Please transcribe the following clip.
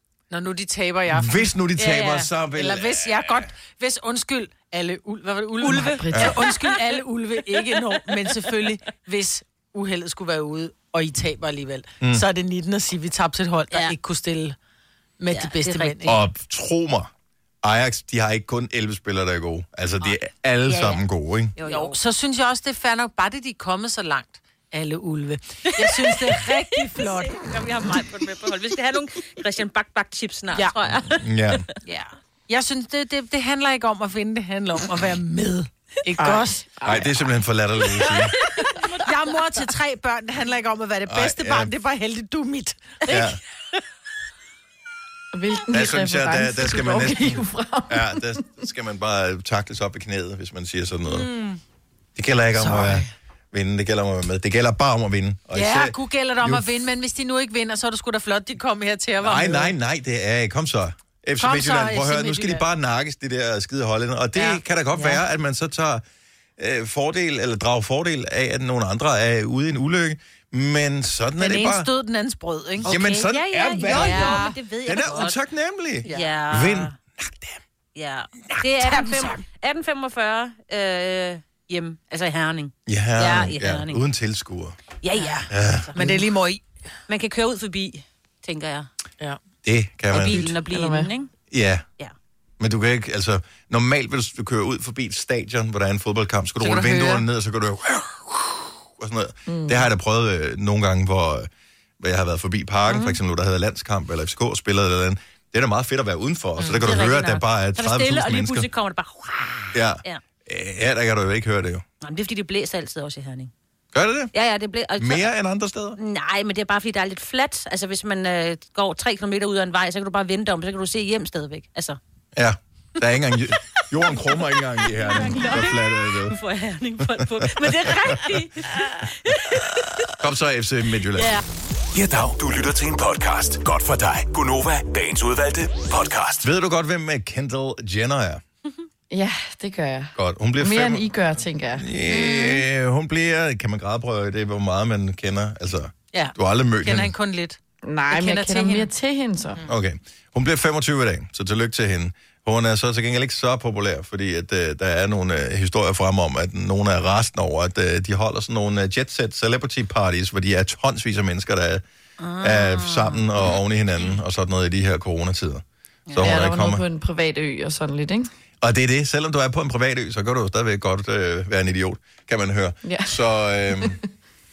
Når nu de taber i aften. hvis nu de taber, ja, ja. ja. så vil... Eller hvis jeg godt... Hvis undskyld alle ulve... Hvad var det? Ulve? ulve. Ja. Undskyld alle ulve. Ikke nå, men selvfølgelig, hvis uheldet skulle være ude, og I taber alligevel, mm. så er det 19 at sige, at vi tabte et hold, der ja. Ja. ikke kunne stille med ja, de bedste det er mænd. rigtigt. Ikke? Og tro mig, Ajax, de har ikke kun 11 spillere, der er gode. Altså, de er alle ja. sammen gode, ikke? Jo, Jo, så synes jeg også, det er fair nok, bare det, de er kommet så langt, alle ulve. Jeg synes, det er rigtig flot. Kom, vi har meget på det på hold. Hvis det har nogle Christian Bak Bak chips snart, Ja. ja. tror jeg. Ja. Ja. Jeg synes, det, det, det handler ikke om at vinde, det handler om at være med. Ikke også? Nej, det er simpelthen for latterligt. at sige. Jeg er mor til tre børn, det handler ikke om at være det Ej, bedste ja. barn, det er bare heldigt, du er mit. Ja. Hvilken Der synes jeg, der- reference der skal du man dog næsten- hive frem. ja, der skal man bare takles op i knæet, hvis man siger sådan Mm. noget. Mm. Det gælder ikke om at være vinde, det gælder om at være med. Det gælder bare om at vinde. Og Ja, kunne gælder det om jo. at vinde, men hvis de nu ikke vinder, så er det sgu da flot, de kom her til at være Nej, med. nej, nej, det er Kom så. FC Kom så, Midtjylland, prøv at FC høre, nu skal de Midtjylland. bare nakkes, de der skide hollænder. Og det Ja. ja. kan da godt ja. være, at man så tager øh, fordel, eller drager fordel af, at nogle andre er ude i en ulykke. Men sådan er Den det ene bare. stod, den anden brød, ikke? Okay. Jamen, sådan ja, ja, er jo, verden. jo, men det ved jeg Den er godt. utaknemmelig. Ja. Ja. Vind. Ja. Det er 1845 øh, hjem. Altså i Herning. Ja, Ja, i ja, Herning. uden tilskuer. Ja, ja. Men det er lige mor i. Man kan køre ud forbi, tænker jeg. Ja. Det kan Og man. bilen og blive Eller hvad? inden, ikke? Ja. Ja. Men du kan ikke, altså, normalt hvis du kører ud forbi et stadion, hvor der er en fodboldkamp, så kan du Så kan rulle du vinduerne høre. ned, og så kan du og sådan noget. Mm. Det har jeg da prøvet øh, nogle gange, hvor, øh, hvor jeg har været forbi parken, mm. for eksempel, der havde landskamp, eller FCK spillet eller andet. Det er da meget fedt at være udenfor, og så der kan Mm. Det du er høre, rigtigt at der nok. bare er Så er der stille, 30.000 og lige mennesker. pludselig kommer det bare... Ja. Ja. Øh, ja, der kan du jo ikke høre det jo. Nå, men det er, fordi det blæser altid også i Herning. Gør det det? Ja, ja, det blæser... og så- Mere end andre steder? Nej, men det er bare, fordi der er lidt fladt. Altså, hvis man øh, går 3 km ud af en vej, så kan du bare vende dig om, så kan du se hjem stadigvæk. Altså, Ja. Der er ikke engang... Jorden krummer ikke engang i her. Så fladt er det. nu får jeg Herning på, på. Men det er rigtigt. Kom så, FC Midtjylland. Ja. Ja, dag. Du lytter til en podcast. Godt for dig. Gunova. Dagens udvalgte podcast. Ved du godt, hvem øh, Kendall Jenner er? Ja, det gør jeg. Godt. Hun bliver Mere fem... end I gør, tænker jeg. Yeah, Øh, hun bliver... Kan man gradprøve det, hvor meget man kender? Altså, Ja. du har aldrig mødt Kender han hende. kun lidt. Nej, men kender jeg til kender mere hende. til hende så. Mm. Okay. Hun bliver 25 i dag, så tillykke til hende. Hun er så til gengæld ikke så populær, fordi at, øh, der er nogle øh, historier frem om, at nogle er resten over, at øh, de holder sådan nogle øh, jet-set celebrity parties, hvor de er tonsvis af mennesker, der er, er Ah. sammen og oven i hinanden, og sådan noget i de her coronatider. Så hun Ja, er der ikke var noget kommet. på en privat ø og sådan lidt, ikke? Og det er det. Selvom du er på en privat ø, så kan du jo stadigvæk godt øh, være en idiot, kan man høre. Ja. Så, øh,